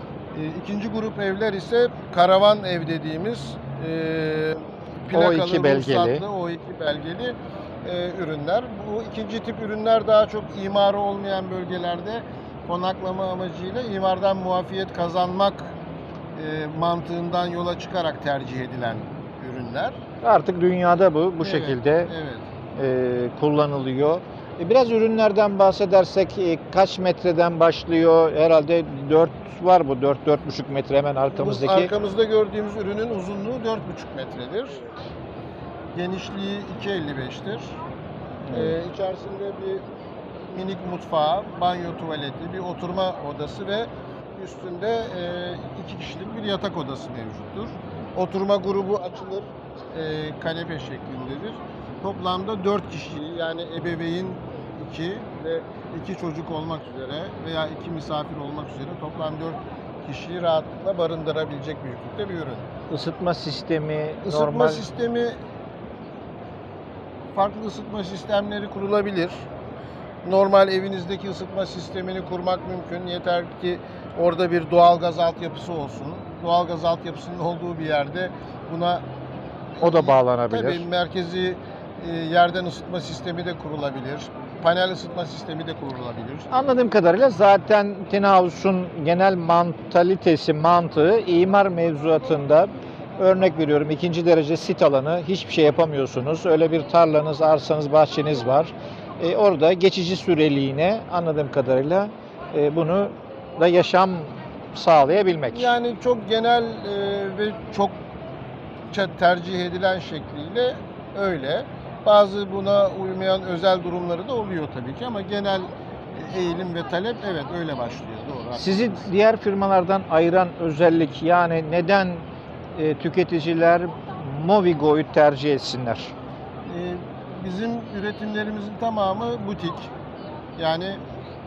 E, İkinci grup evler ise karavan ev dediğimiz e, plakalı, O2 belgeli. ruhsatlı, O2 belgeli e, ürünler. Bu ikinci tip ürünler daha çok imarı olmayan bölgelerde konaklama amacıyla imardan muafiyet kazanmak e, mantığından yola çıkarak tercih edilen ürünler. Artık dünyada bu bu Evet, şekilde Evet. e, kullanılıyor. E, Biraz ürünlerden bahsedersek e, kaç metreden başlıyor? Herhalde 4 var bu 4 4,5 metre hemen Bu arkamızdaki. arkamızda gördüğümüz ürünün uzunluğu 4,5 metredir. Genişliği 2.55'tir. Ee, içerisinde bir minik mutfağı, banyo tuvaleti, bir oturma odası ve üstünde e, iki kişilik bir yatak odası mevcuttur. Oturma grubu açılır, e, kanepe şeklindedir. Toplamda 4 kişi yani ebeveyn 2 ve 2 çocuk olmak üzere veya 2 misafir olmak üzere toplam 4 kişiyi rahatlıkla barındırabilecek büyüklükte bir ürün. Isıtma sistemi Isıtma normal sistemi farklı ısıtma sistemleri kurulabilir. Normal evinizdeki ısıtma sistemini kurmak mümkün. Yeter ki orada bir doğalgaz altyapısı olsun. Doğalgaz altyapısının olduğu bir yerde buna o da bağlanabilir. tabii merkezi e, yerden ısıtma sistemi de kurulabilir. Panel ısıtma sistemi de kurulabilir. Anladığım kadarıyla zaten Tinhouse'un genel mantalitesi, mantığı imar mevzuatında örnek veriyorum ikinci derece sit alanı hiçbir şey yapamıyorsunuz. Öyle bir tarlanız, arsanız, bahçeniz var. E, orada geçici süreliğine anladığım kadarıyla e, bunu da yaşam sağlayabilmek. Yani çok genel e, ve çok tercih edilen şekliyle öyle. Bazı buna uymayan özel durumları da oluyor tabii ki ama genel eğilim ve talep evet öyle başlıyor. Doğru. Sizi diğer firmalardan ayıran özellik yani neden e, tüketiciler Movigo'yu tercih etsinler? E, bizim üretimlerimizin tamamı butik. Yani